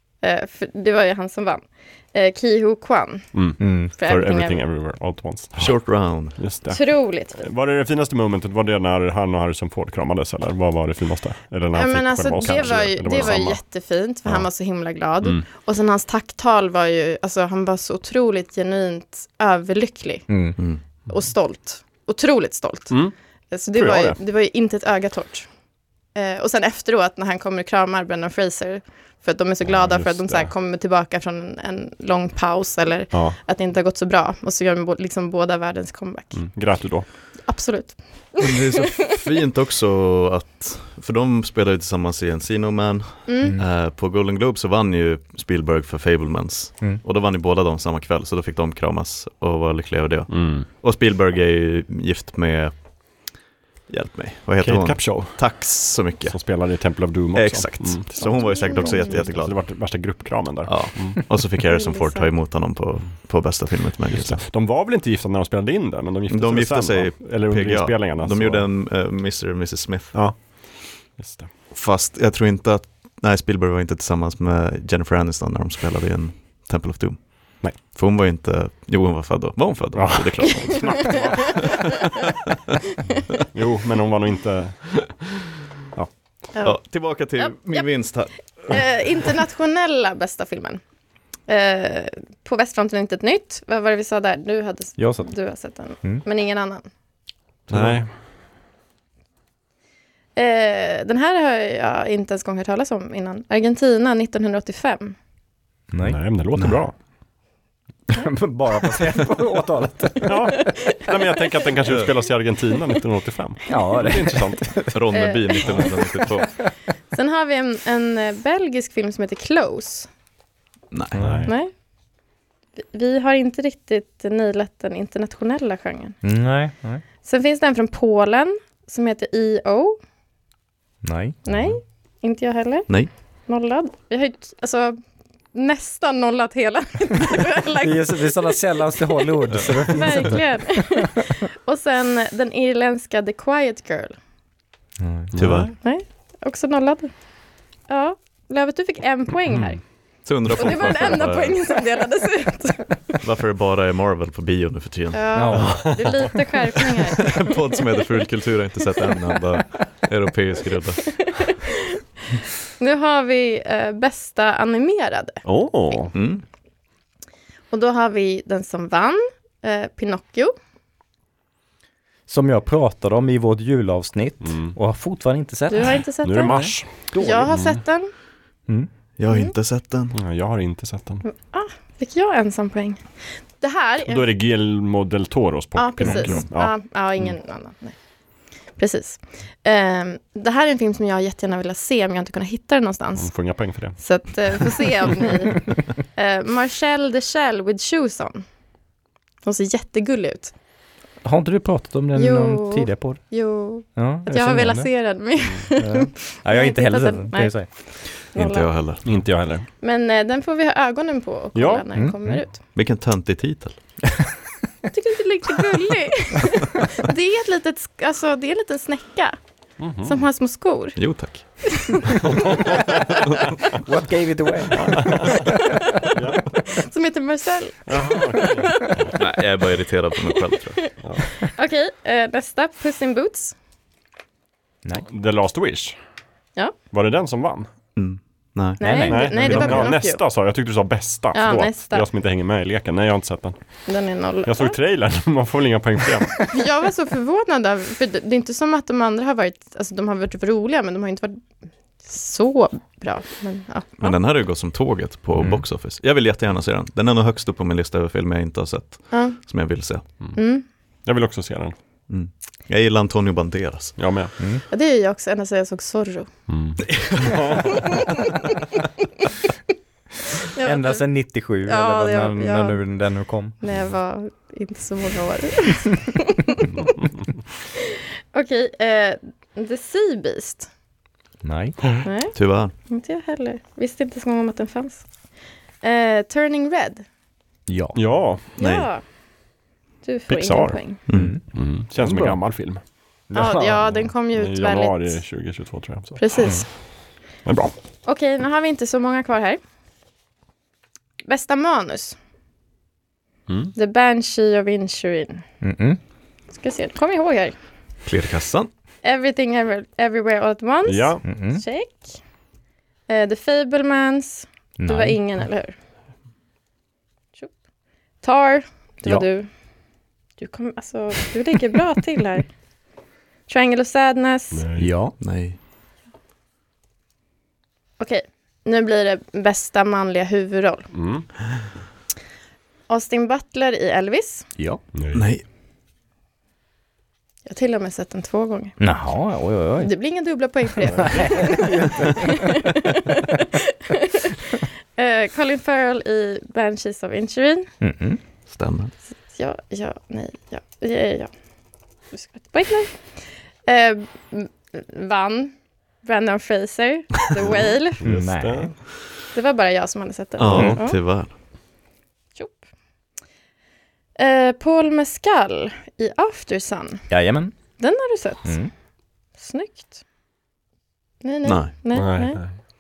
Eh, för det var ju han som vann. Eh, Kiho Kwan. Mm. For För Everything everything Ever- everywhere all at once. Short round. Just det. Otroligt fint. Var det det finaste momentet, var det när han och Harrison Ford kramades eller vad var det finaste? Eller när han Ja, men fick alltså, själva Oscar, det var ju, eller det var ju samma? jättefint, för Ja. han var så himla glad. Mm. Och sen hans tacktal var ju, alltså han var så otroligt genuint överlycklig Mm. Mm. och stolt. Otroligt stolt. Eh, Mm. Så det Tror var, jag ju, det var ju inte ett öga torrt. Eh, och sen efteråt när han kommer och kramar Brendan Fraser, för att de är så Ja, glada för just att de så här det. kommer tillbaka från en, en lång paus eller Ja, att det inte har gått så bra. Och så gör de bo, liksom båda världens comeback. mm. grät du då? Absolut. Men det är så fint också att, för de spelar ju tillsammans i Encino Man. Mm. Eh, på Golden Globe så vann ju Spielberg för Fablemans. Mm. Och då vann ju båda de samma kväll, så då fick de kramas och var lyckliga över det. Och Spielberg är ju gift med, hjälp mig, vad heter Kate hon? Capshaw, Tack så mycket. som spelade i Temple of Doom också. Exakt. Mm. så hon var ju säkert också jätte, Så det jätteglad. var värsta gruppkramen där. Ja. Mm. Och så fick Harrison Ford Intressant. ta emot honom på, på bästa filmen till Just mig. det. De var väl inte gifta när de spelade in den, men de gifte De sig, gifte sen, sig va? Eller under PGA. inspelningarna. De så- gjorde en eh, Mr. och Mrs. Smith. Ja. Just det. Fast jag tror inte att, nej Spielberg var inte tillsammans med Jennifer Aniston när de spelade i en Temple of Doom. Nej. För hon var ju inte, jo hon var född då. Var hon född då? Ja. Det är klart. Knappt, va? jo, men hon var nog inte... Ja, tillbaka till Japp, min japp. vinst här. Eh, internationella bästa filmen. Eh, på Västfronten är inte ett nytt. Vad var det vi sa där? Du, hade, Jag har sett du har sett den, Mm. men ingen annan. Nej. Eh, den här har jag inte ens gång hört talas om innan. Argentina 1985. Nej. men det låter Nej. bra. Bara baserat på åtalet. Ja. Nej, men jag tänker att den kanske utspelas i Argentina 1985. Ja, Det det. är intressant. Mm. Ronneby 1992. Sen har vi en, en eh, belgisk film som heter Close. Nej. Nej. Nej. Vi- Vi har inte riktigt nailat den internationella genren. Nej, nej. Sen finns det en från Polen som heter E EO. Nej. Nej, inte jag heller. Nej. Nollad. Vi har ju alltså, nästan nollat hela internationella Vi är, vi är sådana sällan oss till Hollywood. Så det finns inte. Verkligen. Och sen den irländska The Quiet Girl. Tyvärr. Också nollad. Ja, Lövet, du fick en poäng Mm. här. Så undrar Och det var den fortfarande enda vad- poängen som delades ut. varför det bara är Marvel på bio nu för tiden. Ja, det är lite skärpning här. En podd som heter Fulkultur har inte sett en enda europeisk rulle. Nu har vi eh, bästa animerade. Åh! Mm. Och då har vi den som vann, eh, Pinocchio. Som jag pratade om i vårt julavsnitt Mm. och har fortfarande inte sett. Äh. Du har inte sett Nu är det den. mars. Jag har sett den. Mm. Jag har inte sett den. Ja, jag har inte sett den. Fick jag ensam poäng? Det här Då är det Guillermo del Toros på Ja, Pinocchio. precis. Ja. Mm. Ja, ja, ingen annan. Nej. Precis. Ehm, det här är en film som jag jättegärna vill se, men jag har inte kunnat hitta den Hon någonstans. får inga poäng för det. Så att, eh, vi får se om ni... Eh, Marcel de Shell with shoes on. Hon ser jättegullig ut. Har inte du pratat om den i Jo. någon tidigare podd? Jo, Ja, att jag har känner velat igen se den. Men, det. Ja. Ja, jag har inte heller sett den, kan Nej. jag säga. Inte jag heller. Inte jag heller. men eh, den får vi ha ögonen på och kolla Ja. när den Mm, kommer mm. ut. Vilken töntig titel. Jag tycker inte lite gullig. det är ett litet, sk- alltså det är en liten snäcka som har små skor. Jo tack. What gave it away? Som heter Marcel. Nej, jag är bara irriterad på mig själv tror jag. Okej, eh, nästa. Puss in Boots. The Last Wish. Ja. Var det den som vann? Mm. Nej. Nej, nej, Nej, nej. nej, det var ja, Pinocchio. nästa sa jag. Jag tyckte du sa bästa. Ja, Förlåt. nästa. Jag som inte hänger med i leken. Nej, jag har inte sett den. Den är noll. Jag såg trailern. Man får väl inga poäng för det. Ja, jag var så förvånad, över- för det det är inte som att de andra har varit, alltså de har varit roliga, men de har inte varit så bra. Men, ja. Men den här har ju gått som tåget på Mm. Box Office. Jag vill jättegärna se den. Den är nog högst upp på min lista över filmer jag inte har sett, Ja. som jag vill se. Mm. Jag vill också se den. Mm. Jag gillar Antonio Banderas. Jag med. Mm. ja, det är jag också, ända sedan jag såg Zorro. Mm. Jag var Ända typ- sedan 97 Ja, eller vad- det- när, ja. när nu, den nu kom. När jag var inte så många år. Okej, eh, The Sea Beast. Nej. Mm. Nej. Tyvärr. Inte jag heller. Visste inte ens en gång om att den fanns. Eh, Turning Red. Ja. Ja. Nej. Ja. Du får Pixar. ingen poäng. Mm. Känns som en Bra. gammal film. Ja, ja, den kom ju I ut Mm, januari Mm. väldigt... 2022 tror jag. Så. Precis. Men bra. Okej, nu har vi inte så många kvar här. Bästa manus. Mm. The Banshee of Insurin. Mm-mm. Ska se, kom ihåg här. Klirr i kassan. Everything ever, Everywhere All At Once. Ja. Mm-mm. Check. Eh, The Fablemans. Det var ingen, eller hur? Tjopp. Tar, det var Ja. du. Du, kom, alltså, du ligger bra till här. Triangle of Sadness. Mm. Ja. Nej. Okej, nu blir det bästa manliga huvudroll. Mm. Austin Butler i Elvis. Ja. Mm. Nej. Jag har till och med sett den två gånger. Jaha, oj oj oj. Det blir inga dubbla poäng för det. Eh, Colin Farrell i Banshees of Inchurin. Mm-mm. Stämmer. Ja, ja, nej, ja, ja, ja. ja. Du ska ha ett poäng där. Eh, m- vann Brandon Fraser, The Whale. Just Nej. det. Det var bara jag som hade sett den. Ja, typ. Ja. tyvärr. Tjopp. Eh, Paul Mescal i After Sun. Jajamän. Den har du sett. Mm. Snyggt. Nej nej, Nej. nej, nej. Nej.